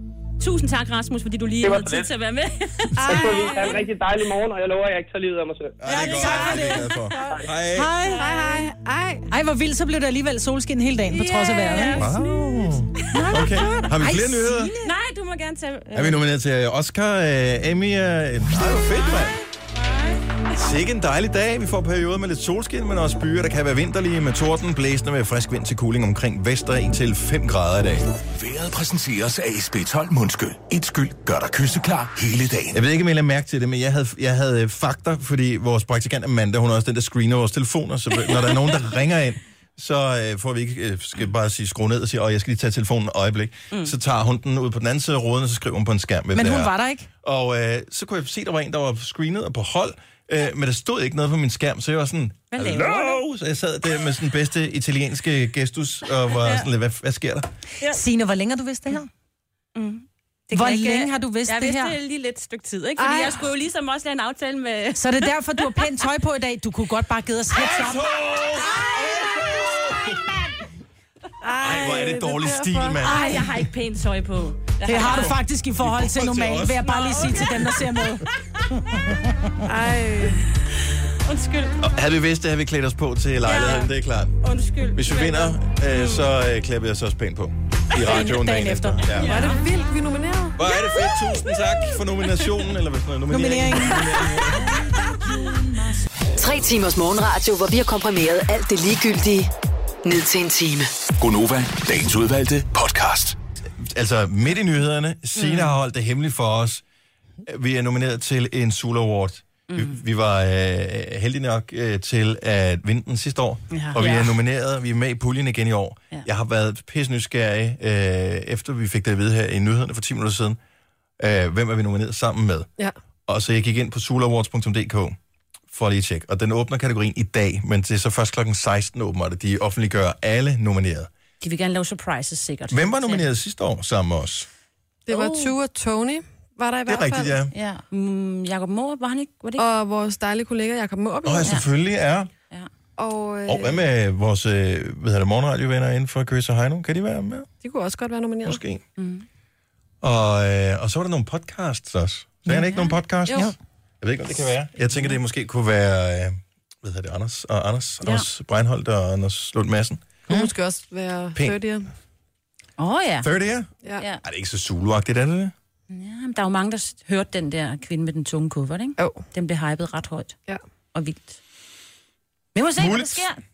Tusind tak, Rasmus, fordi du lige Det var havde så tid lidt. til at være med. jeg tror, vi har en rigtig dejlig morgen, og jeg lover, at jeg ikke tager livet af mig selv. Ej, det er godt. Ej, det er jeg glad for. Hej. Hej. Hej, hej. Ej. Ej, hvor vildt, så blev det alligevel solskin hele dagen, på trods af vejret. ikke? Wow. Okay, har vi flere nyheder? Nej, du må gerne tage... Er vi nomineret til Oscar, øh, Emmy? Øh, nej, hvor fedt, mand. Sikke en dejlig dag. Vi får perioder med lidt solskin, men også byer, der kan være vinterlige med torden, blæsende med frisk vind til kuling omkring vest og indtil 5 grader i dag. Været præsenteres af SP12 Mundskyld. Et skyld gør dig kysseklar hele dagen. Jeg ved ikke, om jeg lagde mærke til det, men jeg havde, jeg havde øh, fakta, fordi vores praktikant Amanda, hun er også den, der screener vores telefoner, så når der er nogen, der ringer ind, så øh, får vi ikke, øh, skal bare sige, skrue ned og sige, åh, jeg skal lige tage telefonen et øjeblik. Mm. Så tager hun den ud på den anden side af råden, og så skriver hun på en skærm, hvem Men det hun er. var der ikke. Og øh, så kunne jeg se, der var en, der var screenet og på hold, øh, men der stod ikke noget på min skærm, så jeg var sådan, Hvad laver Hello! Så jeg sad der med sådan bedste italienske gestus, og var sådan lidt, hvad, hvad sker der? Signe, hvor længe har du vidst det her? Mm. Det Hvor kan jeg længe har du vidst jeg det vidste her? det lige lidt stykke tid, ikke? Fordi Ej. jeg skulle jo ligesom også lave en aftale med... Så er det derfor, du har pænt tøj på i dag. Du kunne godt bare give os heads up. Ej, hvor er det dårlig stil, mand. Ej, jeg har ikke pænt tøj på. Det har du faktisk i forhold til forhold til normalt, os. vil jeg bare lige sige til dem, der ser med. Ej. Undskyld, Og havde vi vidst det, havde vi klædt os på til lejligheden, det er klart. undskyld. Hvis vi vinder, øh, så øh, klæder vi os også pænt på i radioen dagen, Dagen efter. efter. Ja. Var det vildt, vi er nomineret? Hvor er det fedt. Tusind tak for nominationen, eller hvad for noget? Nomineringen. Tre timers morgenradio, hvor vi har komprimeret alt det ligegyldige ned til en time. Gonova, dagens udvalgte podcast. altså midt i nyhederne, Sina mm. har holdt det hemmeligt for os. Vi er nomineret til en Sula Award. Mm. Vi, vi var øh, heldige nok øh, til at vinde den sidste år, ja. og vi er Ja. nomineret, vi er med i puljen igen i år. Ja. Ja. Jeg har været pisse nysgerrig, øh, efter vi fik det at vide her i nyhederne for 10 minutter siden, øh, hvem er vi nomineret sammen med. Ja. Og så jeg gik ind på sulawards.dk for at lige at tjekke. Og den åbner kategorien i dag, men det er så først klokken 16 åbner det. De offentliggør alle nomineret. De vil gerne lave surprises, sikkert. Hvem var nomineret sidste år sammen med os? Det var Tue og Tony, var der i Det er hvert rigtigt, fald. ja. Ja. Oh. Mm, Jakob Mohr, var han ikke? Var det ikke? Og vores dejlige kollega Jakob Måb. Nå, ja, selvfølgelig er. Og, øh, Og hvad med vores øh, hvad hedder det, morgenradiovenner inden for Chris og Heino? Kan de være med? de kunne også godt være nomineret. Måske. Mm. Og, øh, og så var der nogle podcasts også. Så er der ikke nogen podcast? Jo. Jeg ved ikke, om det kan være. Jeg tænker, det måske kunne være øh, hvad hedder det, Anders og Anders. Ja. Ja. Anders Breinholt og Anders Lund Madsen. Kunne måske også være Pænt. 30'er. Åh, oh, ja. 30 year? Ja. Ja. ja. Ej, det er ikke så zuluagtigt, er det det? Jamen, der er jo mange, der s- hørte den der kvinde med den tunge kuffert, ikke? Jo. Den blev hypet ret højt Ja. og vildt. Vi må se, hvad der Muligt. sker.